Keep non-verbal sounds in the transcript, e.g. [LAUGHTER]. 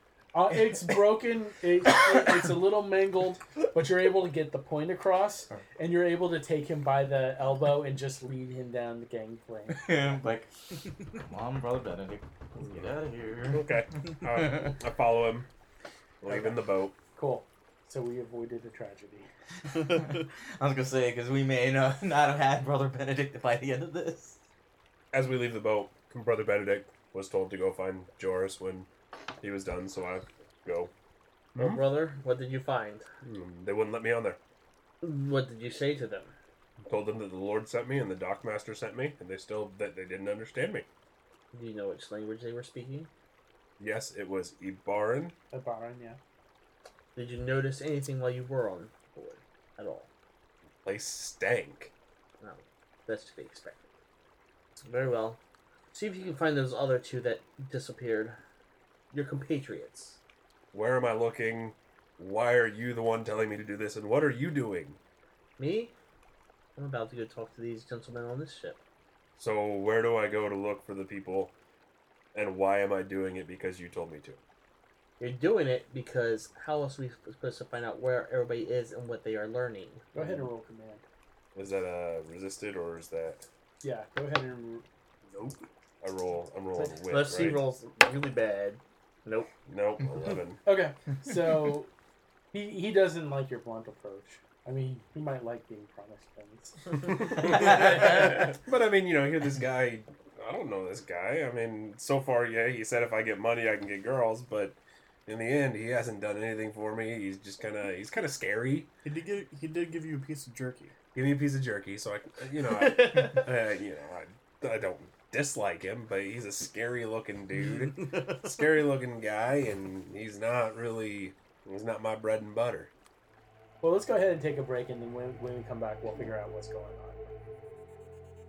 Uh, it's broken. It, it- it's a little mangled, but you're able to get the point across, and you're able to take him by the elbow and just lead him down the [LAUGHS] gangplank. I'm like, come on, Brother Benedict, let's get out of here. [LAUGHS] okay, Alright, I follow him. Leaving the boat. Cool. So we avoided a tragedy. [LAUGHS] I was gonna say because we may no- not have had Brother Benedict by the end of this. As we leave the boat, Brother Benedict was told to go find Joris when he was done, so I go. Well, brother, what did you find? Mm, They wouldn't let me on there. What did you say to them? Told them that the Lord sent me and the Dockmaster sent me, and they still that they didn't understand me. Do you know which language they were speaking? Yes, it was Ibaran. A barn, yeah. Did you notice anything while you were on board at all? Place stank. No, that's to be expected. Very well. See if you can find those other two that disappeared. Your compatriots. Where am I looking? Why are you the one telling me to do this? And what are you doing? Me? I'm about to go talk to these gentlemen on this ship. So where do I go to look for the people? And why am I doing it? Because you told me to. You're doing it because how else are we supposed to find out where everybody is and what they are learning? Go ahead and roll command. Is that uh resisted or is that Yeah, go ahead and. I roll? I'm rolling. Let's With, see [LAUGHS] [LAUGHS] right? rolls really bad. Nope. Nope, 11. Okay, so he he doesn't like your blunt approach. I mean, he might like being promised things. [LAUGHS] [LAUGHS] but I mean, you know, here this guy. I don't know this guy. I mean, so far, yeah, he said if I get money, I can get girls, but in the end, he hasn't done anything for me. He's just kind of he's kind of scary. He did give he did give you a piece of [LAUGHS] jerky. [LAUGHS] Give me a piece of jerky, so I, can- you know, I, uh, you know, I, I don't dislike him, but he's a scary looking dude, scary looking guy, and he's not really he's not my bread and butter. Well, let's go ahead and take a break, and then when, when we come back, we'll figure out what's going on.